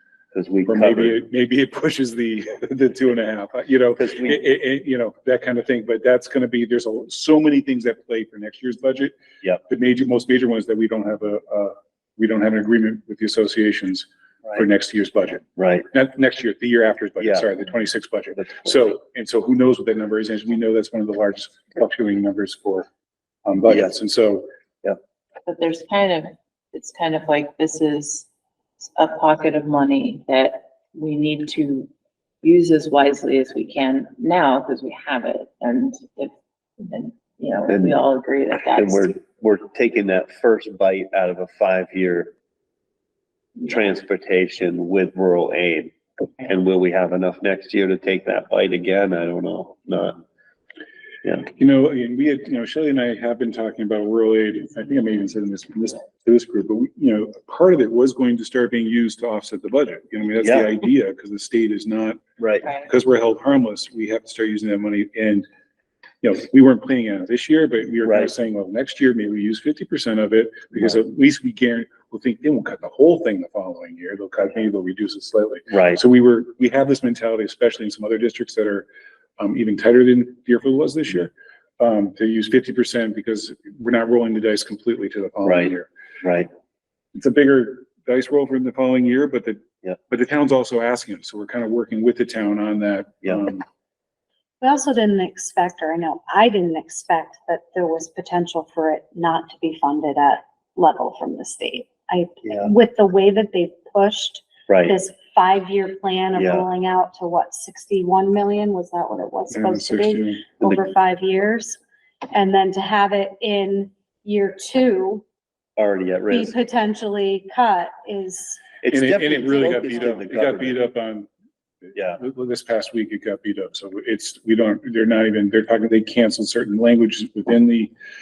Cause we or maybe, covered, it maybe it pushes the, the two and a half, uh, you know, cause it, we, it- you know, that kind of thing, but that's gonna be, there's a- so many things that play for next year's budget. Yep. The major, most major one is that we don't have a, uh, we don't have an agreement with the associations for Right. next year's budget, right. not next year, the year after's budget, Yeah. sorry, the twenty-six budget. that's- So, and so who knows what that number is, and we know that's one of the largest fluctuating numbers for, um, budgets, and so, But there's kind of, it's kind of like this is a pocket of money that we need to use as wisely as we can now because we have it. And if, and, you know, we all agree that And that's. we're, we're taking that first bite out of a five-year transportation with rural aid. And will we have enough next year to take that bite again? I don't know, not. you know, and we had, you know, Shelley and I have been talking about rural aid, I think I may even said in this, in this, to this group, but we, you know, part of it was going to start being used to offset the budget, you know, I mean, that's the Yeah. idea, because the state is not Right. Right. because we're held harmless, we have to start using that money and, you know, we weren't planning on it this year, but we were kind Right. of saying, well, next year, maybe we use fifty percent of it, because at least we guarantee, we'll think, they won't cut the whole thing the following year, they'll cut, maybe they'll reduce it slightly. Right, So we were, we have this mentality, especially in some other districts that are, um, even tighter than Deerfield was this year, um, to use fifty percent, because we're not rolling the dice completely to the Right. following year right, it's a bigger dice roll for the following year, but the, Yeah. but the town's also asking, it, so we're kind of working with the town on that. Yeah. um, We also didn't expect, or I know I didn't expect that there was potential for it not to be funded at level from the state. I, yeah, with the way that they pushed right, this five-year plan of Yeah. rolling out to what, sixty-one million? Was that what it was and supposed to be? 16. And the- Over five years? And then to have it in year two already at be risk. potentially cut is, It's And it, and it definitely really got focused beat in up, the it got beat government. up on, Yeah, this past week, it got beat up, so it's, we don't, they're not even, they're talking, they canceled certain languages within the,